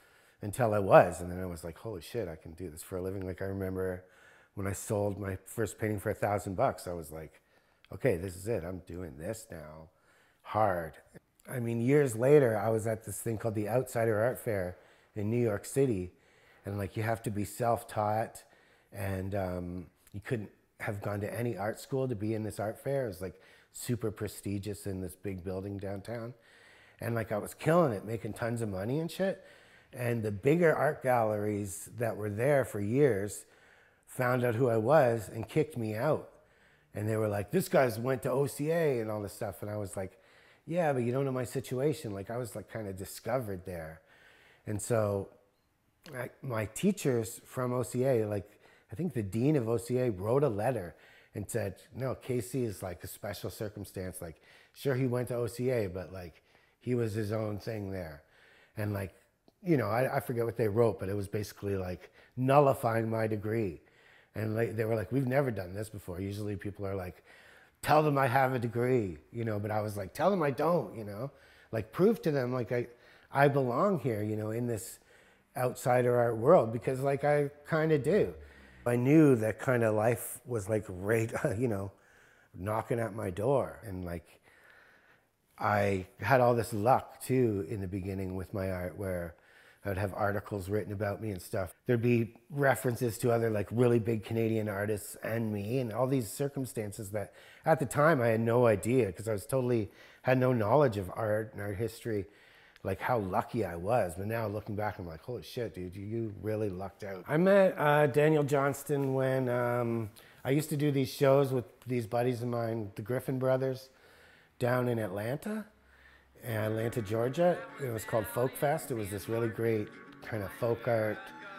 until I was, and then I was like, holy shit, I can do this for a living. Like I remember when I sold my first painting for a thousand bucks, I was like okay, this is it. I'm doing this now hard. I mean, years later, I was at this thing called the Outsider Art Fair in New York City. And like, you have to be self taught, and um, you couldn't have gone to any art school to be in this art fair. It was like super prestigious in this big building downtown. And like, I was killing it, making tons of money and shit. And the bigger art galleries that were there for years found out who I was and kicked me out and they were like, "This guy's went to OCA and all this stuff," and I was like, "Yeah, but you don't know my situation." Like I was like kind of discovered there, And so I, my teachers from OCA, like I think the dean of OCA wrote a letter and said, no, Casey is like a special circumstance. Like, sure, he went to OCA, but like he was his own thing there. And like, you know, I, I forget what they wrote, but it was basically like nullifying my degree. And like, they were like, we've never done this before. Usually people are like, tell them I have a degree, you know, but I was like, tell them I don't, you know, like prove to them like I, I belong here, you know, in this outsider art world because like I kind of do. I knew that kind of life was like right, you know, knocking at my door. And like, I had all this luck too in the beginning with my art where I would have articles written about me and stuff. There'd be references to other like really big Canadian artists and me and all these circumstances that at the time I had no idea because I was totally had no knowledge of art and art history like how lucky I was. But now looking back, I'm like, holy shit, dude, you really lucked out. I met uh, Daniel Johnston when um, I used to do these shows with these buddies of mine, the Griffin brothers, down in Atlanta, Atlanta, Georgia. It was called Folk Fest. It was this really great kind of folk art